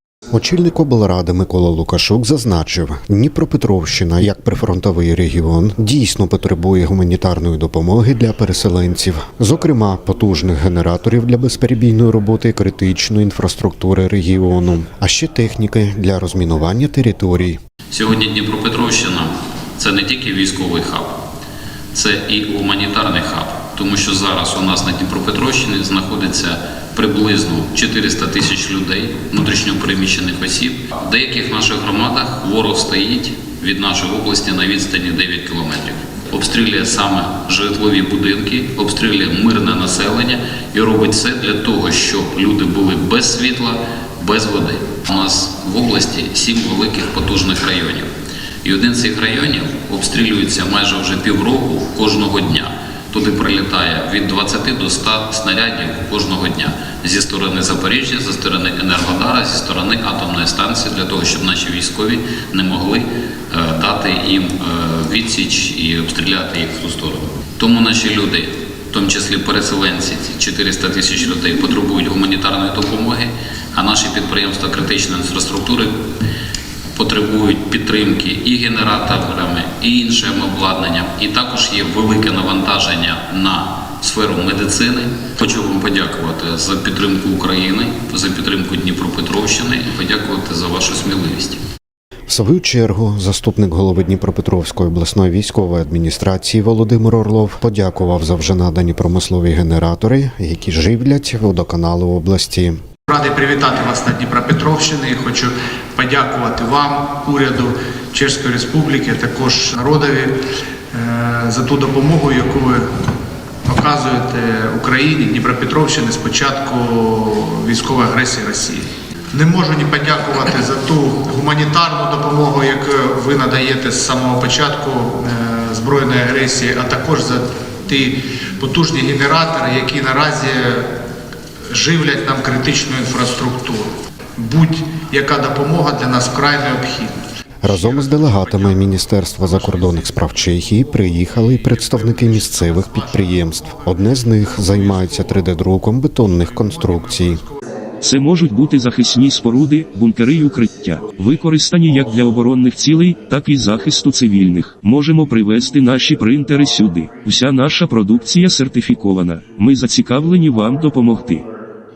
Очільник облради Микола Лукашук зазначив, Дніпропетровщина, як прифронтовий регіон, дійсно потребує гуманітарної допомоги для переселенців, зокрема потужних генераторів для безперебійної роботи критичної інфраструктури регіону, а ще техніки для розмінування територій. Сьогодні Дніпропетровщина це не тільки військовий хаб, це і гуманітарний хаб, тому що зараз у нас на Дніпропетровщині знаходиться приблизно 400 тисяч людей, внутрішньо переміщених осіб. В деяких наших громадах ворог стоїть від нашої області на відстані 9 кілометрів. Обстрілює саме житлові будинки, обстрілює мирне населення і робить все для того, щоб люди були без світла, без води. У нас в області сім великих потужних районів. І один з цих районів обстрілюється майже вже півроку кожного дня. Туди прилітає від 20 до 100 снарядів кожного дня зі сторони Запоріжжя, зі сторони Енергодара, зі сторони атомної станції, для того, щоб наші військові не могли е, дати їм е, відсіч і обстріляти їх в ту сторону. Тому наші люди, в тому числі переселенці, ці 400 тисяч людей, потребують гуманітарної допомоги, а наші підприємства критичної інфраструктури потребують підтримки і генераторами, і іншим обладнанням. І також є велике навантаження на сферу медицини. Хочу вам подякувати за підтримку України, за підтримку Дніпропетровщини і подякувати за вашу сміливість. В свою чергу заступник голови Дніпропетровської обласної військової адміністрації Володимир Орлов подякував за вже надані промислові генератори, які живлять водоканали області. Радий привітати вас на Дніпропетровщині. Хочу подякувати вам, уряду Чеської Республіки, також народові е, за ту допомогу, яку ви оказуєте Україні, Дніпропетровщині з початку військової агресії Росії. Не можу не подякувати за ту гуманітарну допомогу, яку ви надаєте з самого початку е, збройної агресії, а також за ті потужні генератори, які наразі живлять нам критичну інфраструктуру. Будь-яка допомога для нас вкрай необхідна. Разом з делегатами Міністерства закордонних справ Чехії приїхали й представники місцевих підприємств. Одне з них займається 3D-друком бетонних конструкцій. Це можуть бути захисні споруди, бункери й укриття, використані як для оборонних цілей, так і захисту цивільних. Можемо привезти наші принтери сюди. Вся наша продукція сертифікована. Ми зацікавлені вам допомогти.